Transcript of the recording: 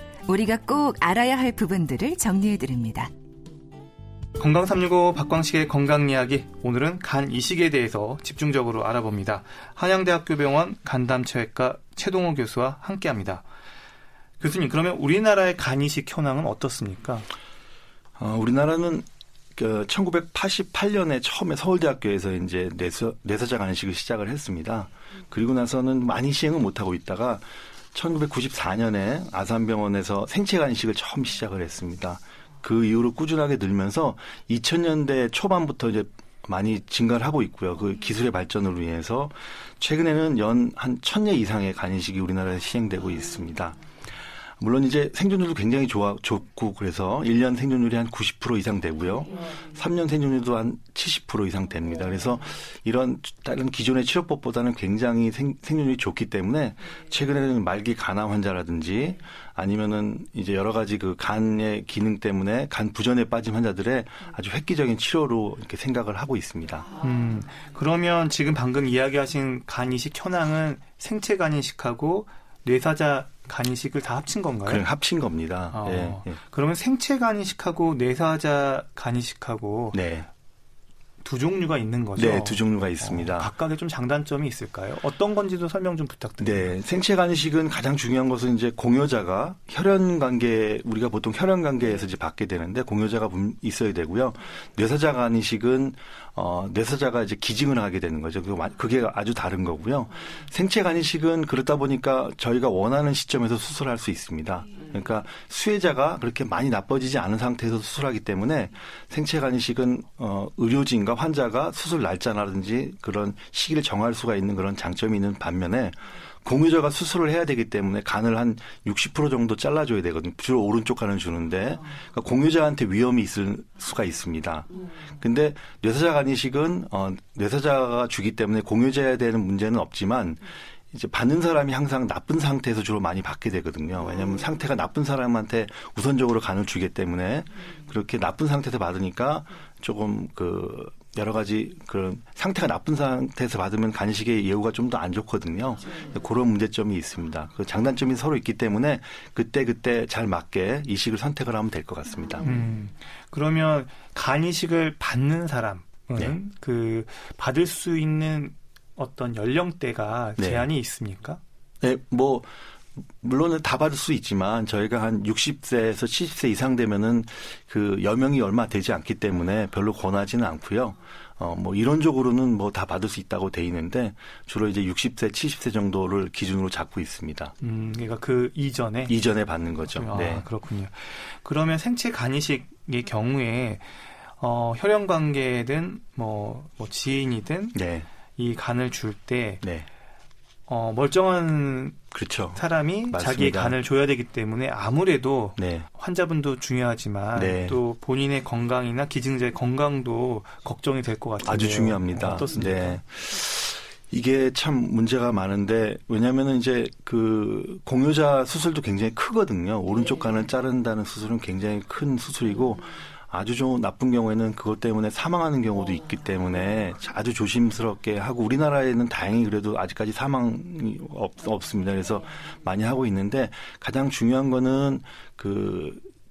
우리가 꼭 알아야 할 부분들을 정리해 드립니다. 건강 365 박광식의 건강 이야기. 오늘은 간 이식에 대해서 집중적으로 알아봅니다. 한양대학교 병원 간담체외과 최동호 교수와 함께 합니다. 교수님, 그러면 우리나라의 간 이식 현황은 어떻습니까? 어, 우리나라는 그 1988년에 처음에 서울대학교에서 이제 뇌서, 뇌사자 간이식을 시작을 했습니다. 그리고 나서는 많이 시행을 못 하고 있다가 1994년에 아산병원에서 생체 간이식을 처음 시작을 했습니다. 그 이후로 꾸준하게 늘면서 2000년대 초반부터 이제 많이 증가를 하고 있고요. 그 기술의 발전으로 인해서 최근에는 연 한 천여 이상의 간이식이 우리나라에 시행되고 있습니다. 물론 이제 생존율도 굉장히 좋아, 좋고 그래서 1년 생존율이 한 90% 이상 되고요. 3년 생존율도 한 70% 이상 됩니다. 그래서 이런 다른 기존의 치료법보다는 굉장히 생, 생존율이 좋기 때문에 최근에는 말기 간암 환자라든지 아니면은 이제 여러 가지 그 간의 기능 때문에 간 부전에 빠진 환자들의 아주 획기적인 치료로 이렇게 생각을 하고 있습니다. 음, 그러면 지금 방금 이야기하신 간 이식 현황은 생체 간 이식하고 뇌사자 간이식을 다 합친 건가요? 그냥 합친 겁니다. 어, 예, 예. 그러면 생체 간이식하고 뇌사자 간이식하고 네. 두 종류가 있는 거죠? 네, 두 종류가 있습니다. 어, 각각의 좀 장단점이 있을까요? 어떤 건지도 설명 좀 부탁드립니다. 네, 생체 간이식은 가장 중요한 것은 이제 공여자가 혈연 관계 우리가 보통 혈연 관계에서 이제 받게 되는데 공여자가 있어야 되고요. 뇌사자 간이식은 어, 뇌사자가 이제 기증을 하게 되는 거죠. 그게 아주 다른 거고요. 생체 간이식은 그렇다 보니까 저희가 원하는 시점에서 수술할 수 있습니다. 그러니까 수혜자가 그렇게 많이 나빠지지 않은 상태에서 수술하기 때문에 생체 간이식은 어, 의료진과 환자가 수술 날짜라든지 그런 시기를 정할 수가 있는 그런 장점이 있는 반면에 공유자가 수술을 해야 되기 때문에 간을 한 60% 정도 잘라줘야 되거든요. 주로 오른쪽 간을 주는데 그러니까 공유자한테 위험이 있을 수가 있습니다. 근데 뇌사자 간 이식은 어, 뇌사자가 주기 때문에 공유자에 대한 문제는 없지만 이제 받는 사람이 항상 나쁜 상태에서 주로 많이 받게 되거든요. 왜냐하면 상태가 나쁜 사람한테 우선적으로 간을 주기 때문에 그렇게 나쁜 상태에서 받으니까 조금 그 여러 가지 그런 상태가 나쁜 상태에서 받으면 간식의 예후가 좀 더 안 좋거든요. 그렇죠. 그런 문제점이 있습니다. 그 장단점이 서로 있기 때문에 그때 그때 잘 맞게 이식을 선택을 하면 될 것 같습니다. 음, 그러면 간이식을 받는 사람은 네. 그 받을 수 있는 어떤 연령대가 네. 제한이 있습니까? 네, 뭐 물론은 다 받을 수 있지만 저희가 한 60세에서 70세 이상 되면은 그 여명이 얼마 되지 않기 때문에 별로 권하지는 않고요. 어, 뭐 이론적으로는 뭐 다 받을 수 있다고 돼 있는데 주로 이제 60세, 70세 정도를 기준으로 잡고 있습니다. 음, 그러니까 그 이전에 이전에 받는 거죠. 아, 네. 그렇군요. 그러면 생체 간이식의 경우에 어, 혈연 관계든 뭐, 뭐 지인이든 네. 이 간을 줄때 네. 어, 멀쩡한 그렇죠. 사람이 맞습니다. 자기의 간을 줘야 되기 때문에 아무래도 네. 환자분도 중요하지만 네. 또 본인의 건강이나 기증자의 건강도 걱정이 될 것 같아요. 아주 중요합니다. 어떻습니까? 네. 이게 참 문제가 많은데 왜냐면은 이제 그 공유자 수술도 굉장히 크거든요. 오른쪽 간을 자른다는 수술은 굉장히 큰 수술이고 아주 좀 나쁜 경우에는 그것 때문에 사망하는 경우도 있기 때문에 아주 조심스럽게 하고 우리나라에는 다행히 그래도 아직까지 사망이 없, 없습니다. 그래서 많이 하고 있는데 가장 중요한 거는 그